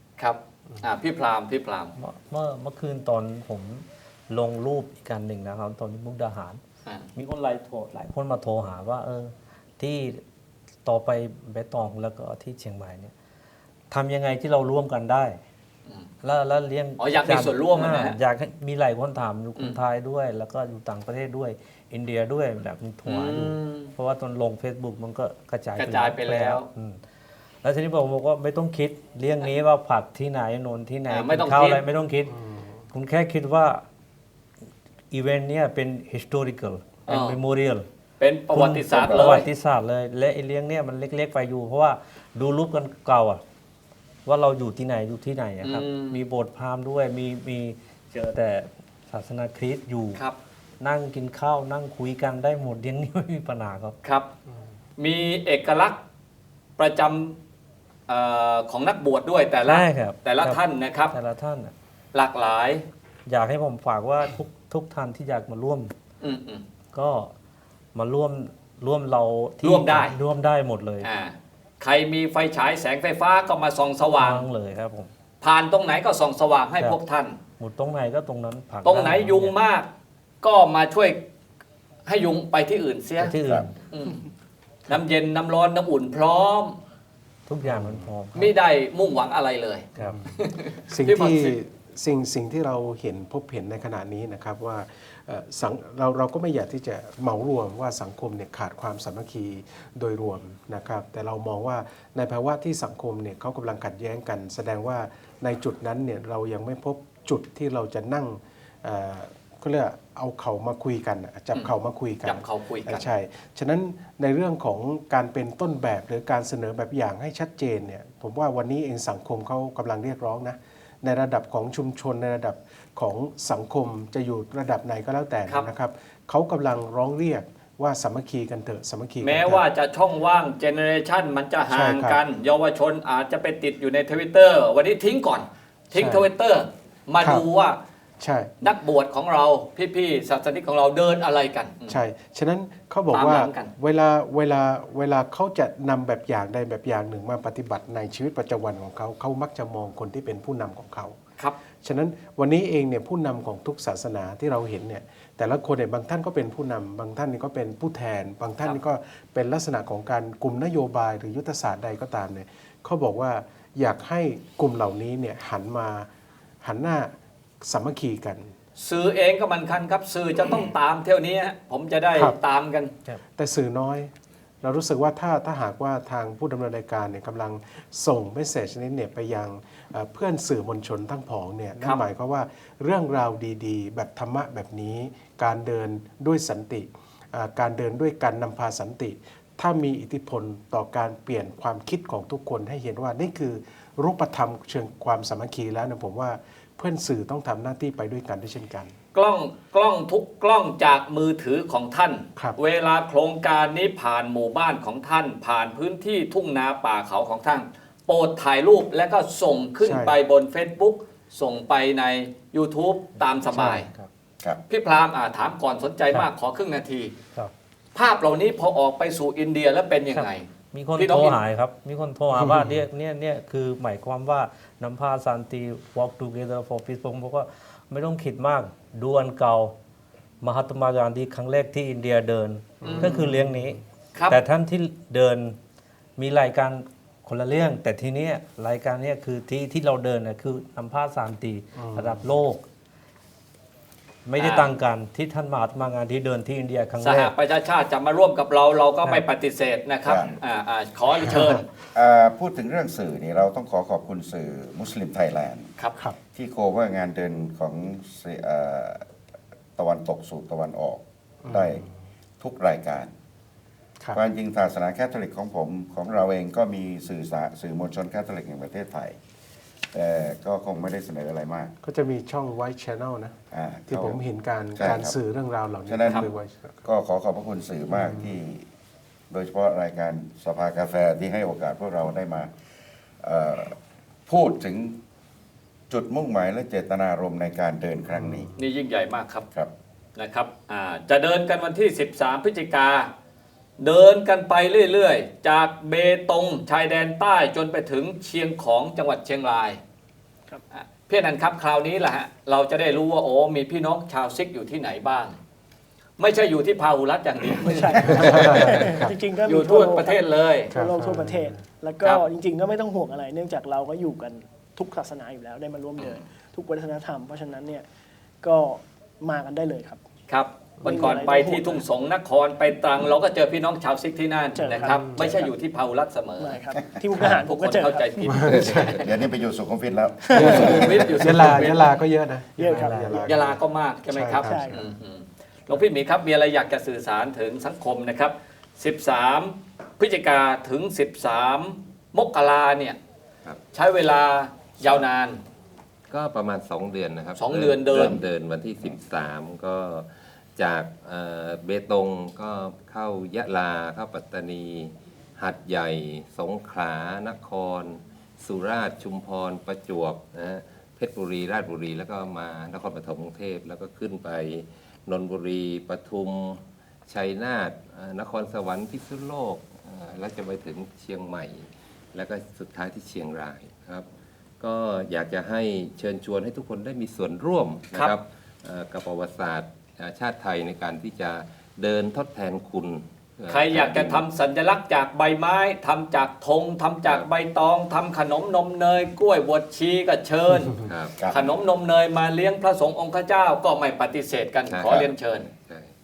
ครับอ่าพี่พรามพี่พรามเมื่อเมื่อเมื่อคืนตอนผมลงรูปอีกการหนึ่งนะครับ ตอนที่มุกดาหาร อ่ามีคนไลน์โทรหลายคนมาโทรหาว่า เออ ที่ ต่อไปเบตงแล้วก็ที่เชียงใหม่เนี่ยทำยังไงที่เราร่วมกันได้อืมแล้วแล้วเลี้ยงอ๋ออยากมีส่วนร่วมอะนะฮะาอยากให้มีหลายคนถามอยู่คอืนมไทยด้วย แล้วก็อยู่ต่างประเทศด้วย อินเดียด้วยแบบมีทัวร์อยู่ อืม เพราะว่าตอนลง Facebook มันก็กระจายกระจายไปแล้ว อืมแล้วทีนี้ผมบอกว่าไม่ต้องคิดเรื่องนี้ว่าผักที่ไหนโนนที่ไหนอ่าไม่ต้องกินข้าวคิดอะไรไม่ต้องคิด คุณแค่คิดว่าอีเวนต์เนี้ยเป็น historical เป็นอ่า memorial เป็นประวัติศาสตร์ปเลระวัย ติศาสตร์เลยและไอ้เลี้ยงเนี่ยมันเล็ก ๆ ไปอยู่ เพราะว่าดูรูปกันเก่าอะว่าเราอยู่ที่ไหนอยู่ที่ไหนอะครับ อืม มีโบสถ์พราหมณ์ด้วยมีมีเจอแต่ศาสนาคริสต์อยู่ ครับ นั่งกินข้าวนั่งคุยกันได้หมดเลี้ยงนี่ไม่มีปัญหาครับ ครับ มีเอกลักษณ์ประจำเอ่อของนักบวชด้วยแต่ละ ได้ครับแต่ละครับ ท่านนะครับ แต่ละท่านอะหลากหลายอยากให้ผมฝากว่าทุกทุกท่านที่อยากมาร่วม อืมอืมก็ มาร่วมร่วมเราที่ร่วมได้ ร่วมได้หมดเลยอ่าใครมีไฟฉายแสงไฟฟ้าก็มาส่องสว่างเลยครับผม ผ่านตรงไหนก็ส่องสว่างให้ครับ พวกท่าน หมุดตรงไหนก็ตรงนั้นผ่านตรงไหนด้ยุงมาก ก็มาช่วยให้ยุงไปที่อื่นเสียไปที่อื่นอืมน้ำเย็นน้ำร้อนน้ำอุ่นพร้อม ทุกอย่างมันพร้อมไม่ได้มุ่งหวังอะไรเลย ครับ สิ่งพี่พรที่สิทธิ์สิ่งสิ่งที่เราเห็นพบเห็นในขณะนี้นะครับว่า เอ่อสังเราเราก็ไม่อยากที่จะเหมารวมว่าสังคมเนี่ยขาดความสามัคคีโดยรวมนะครับ แต่เรามองว่าในภาวะที่สังคมเนี่ยเขากำลังขัดแย้งกัน แสดงว่าในจุดนั้นเนี่ยเรายังไม่พบจุดที่เราจะนั่งเอ่อเขาเรียกว่าเอาเข่ามาคุยกันอะจับเข่ามาคุยกันจับเขาคุยกันใช่ฉะนั้นในเรื่องของการเป็นต้นแบบหรือการเสนอแบบอย่างให้ชัดเจนเนี่ยผมว่าวันนี้เองสังคมเขากำลังเรียกร้องนะ ในระดับของชุมชนในระดับของสังคมจะอยู่ระดับไหนก็แล้วแต่ครับนะครับเขากำลังร้องเรียกว่าสามัคคีกันเถอะสามัคคีกันแม้เถอะว่าจะช่องว่างเจเนเรชันมันจะห่างใช่ครับกัน เยาวชนอาจจะไปติดอยู่ในทวิตเตอร์วันนี้ทิ้งก่อนทิ้งใช่ทวิตเตอร์มาครับดูว่า ใช่ นักบวชของเราพี่ๆศาสนิกของเราเดินอะไรกัน ใช่ ฉะนั้นเขาบอกตามว่าหลังกัน เวลาเวลาเวลาเขาจะนำแบบอย่างใดแบบอย่างหนึ่งมาปฏิบัติในชีวิตประจำวันของเขา เขามักจะมองคนที่เป็นผู้นำของเขา ครับ ฉะนั้นวันนี้เองเนี่ยผู้นำของทุกศาสนาที่เราเห็นเนี่ยแต่ละคนเนี่ยบางท่านก็เป็นผู้นำบางท่านนี่ก็เป็นผู้แทน บางท่านนี่ก็เป็นลักษณะของการกลุ่มนโยบายหรือยุทธศาสตร์ใดก็ตามเนี่ยเขาบอกว่าอยากให้กลุ่มเหล่านี้เนี่ยหันมาหันหน้า สามัคคีกัน สื่อเองก็มันคันครับ สื่อจะต้องตามเที่ยวนี้ฮะผมจะได้ครับ ตามกัน แต่สื่อน้อย เรารู้สึกว่าถ้าถ้าหากว่าทางผู้ดำเนินรายการเนี่ยกำลังส่งเมสเซจนี้เนี่ยไปยังเอ่อเพื่อนสื่อมวลชนทั้งผองเนี่ยนั่ครันบหมายความว่าเรื่องราวดีๆ แบบธรรมะแบบนี้ การเดินด้วยสันติอ่าการเดินด้วยการนำพาสันติ ถ้ามีอิทธิพลต่อการเปลี่ยนความคิดของทุกคนให้เห็นว่านี่คือรูปธรรมเชิงความสามัคคีแล้วเนะผมว่าเพื่อนสื่อต้องทำหน้าที่ไปด้วยกันด้วยเช่นกัน กล้องกล้องทุกกล้องจากมือถือของท่านครับเวลาโครงการนี้ผ่านหมู่บ้านของท่าน ผ่านพื้นที่ทุ่งนาป่าเขาของท่าน โปรดถ่ายรูปและก็ส่งขึ้นใช่ไปบน Facebook ส่งไปใน YouTube ตามสบายครับครับพี่พรามอ่าถามก่อนสนใจมากขอครึ่งนาทีครับภาพเหล่านี้พอออกไปสู่อินเดียแล้วเป็นยังไง มีคนพี่น้องโทรอินหายครับ มีคนโทรหาว่าเนี่ยเนี่ยเนี่ยคือหมายความว่านำพาสันติ walk together for peace ผมบอกว่าไม่ต้องคิดมากดูอันเก่ามหาตมากานดีครั้งแรกที่อินเดียเดิน ก็คือเลี้ยงนี้ครับแต่ท่านที่เดินมีรายการคนละเรื่อง แต่ทีเนี้ยรายการเนี้ยคือที่ที่เราเดินนะคือนำพาสันติระดับโลก ไม่ได้อ่าตั้งกันที่ท่านมหาตมางานที่เดินที่อินเดียครั้งสแรหก ประชาชาติจะมาร่วมกับเราเราก็ครับไม่ปฏิเสธนะครับครับ อ่าอ่าขอเชิญอ่าพูดถึงเรื่องสื่อนี่เราต้องขอขอบคุณสื่อมุสลิมไทยแลนด์ ครับครับที่โคว่างานเดินของเสเอ่อตะวันตกสู่ตะวันออกได้ทุกรายการ ครับ ความจริงศาสนาแคทอลิกของผมของเราเองก็มีสื่อสารสื่อมวลชนแคทอลิกแห่งประเทศไทย แต่ก็คงไม่ได้เสนออะไรมาก ก็จะมีช่อง White Channel นะ อ่าที่ผมเห็นการใช่ครับการสื่อเรื่องราวเหล่านี้ฉะนั้น คือ White Channel ก็ขอขอบพระคุณสื่อมากที่ โดยเฉพาะรายการสภากาแฟที่ให้โอกาสพวกเราได้มาเอ่อพูดถึงจุดมุ่งหมายและเจตนารมณ์ในการเดินครั้งนี้นี่ยิ่งใหญ่มากครับ ครับ นะครับอ่าจะเดินกันวันที่ 13 พฤศจิกา เดินกันไปเรื่อยๆ จากเบตงชายแดนใต้จนไปถึงเชียงของจังหวัดเชียงรายครับอะเพี่อนันครับคราวนี้แหละฮะเราจะได้รู้ว่าโอ้มีพี่น้องชาวซิกอยู่ที่ไหนบ้าง ไม่ใช่อยู่ที่พาหุรัตอย่างเดียวไม่ใช่ จริงๆก็อมียู่ทั่ทั่ววโลกประเทศเลยครัทั่บวโลกทั่วประเทศ แล้วก็ครับจริง ๆ ก็ไม่ต้องห่วงอะไร เนื่องจากเราก็อยู่กันทุกศาสนาอยู่แล้วได้มาร่วมเดิน ทุกวัฒนธรรม เพราะฉะนั้นเนี่ยก็มากันได้เลยครับ ครับ วันก่อนไปที่ทุ่งสงนครไปตรังเราก็เจอพี่น้องชาวซิกที่นั่นเจอครับนะครับเจอไม่ใช่ครับอยู่ที่พาหุรัตเสมอไม่ครับที่มุกดาหารผทุกมคก็นเจอเข้าใจครับ ผิดเดี๋ยวนี้ไปอยู่สุขุมวิทแล้วสุขุมวิทอยู่สุยะขุมลาวิทยะลาก็เยอะนะเยอะครับ ยะลาก็มากใช่ไหมครับ ใช่ครับ อืมๆหลวงพี่หมีครับมีอะไรอยากจะสื่อสารถึงสังคมนะครับ 13 พฤศจิกาถึง 13 มกราเนี่ยครับ ใช้เวลายาวนาน ก็ประมาณ 2 เดือนนะครับสองเดือนเดินริ่มเดินวันที่ 13 ก็ จากเอ่อเบตงก็เข้ายะลาเข้าปัตตานี หัดใหญ่ สงขลานคร สุราษฎร์ชุมพรประจวบนะฮะเพชรบุรีราชบุรีแล้วก็มานครปฐมกรุงเทพแล้วก็ขึ้นไปนนทบุรีปทุมชัยนาทเอ่อนครสวรรค์พิษณุโลกเอ่อแล้วจะไปถึงเชียงใหม่ แล้วก็สุดท้ายที่เชียงรายครับก็อยากจะให้เชิญชวนให้ทุกคนได้มีส่วนร่วมนะครับเอ่อกับประวัติศาสตร์เอ่อ ชาติไทยในการที่จะเดินทดแทนคุณเใครอยากจะทำสัญลักษณ์จากใบไม้ทำจากธงทำจากใบตองทำขนมนมเนย กล้วยบวชชีก็เชิญ ครับ ครับ ขนมนมเนยมาเลี้ยงพระสงฆ์องค์ข้าเจ้าก็ไม่ปฏิเสธกันใช่ขอเรียนเชิญใช่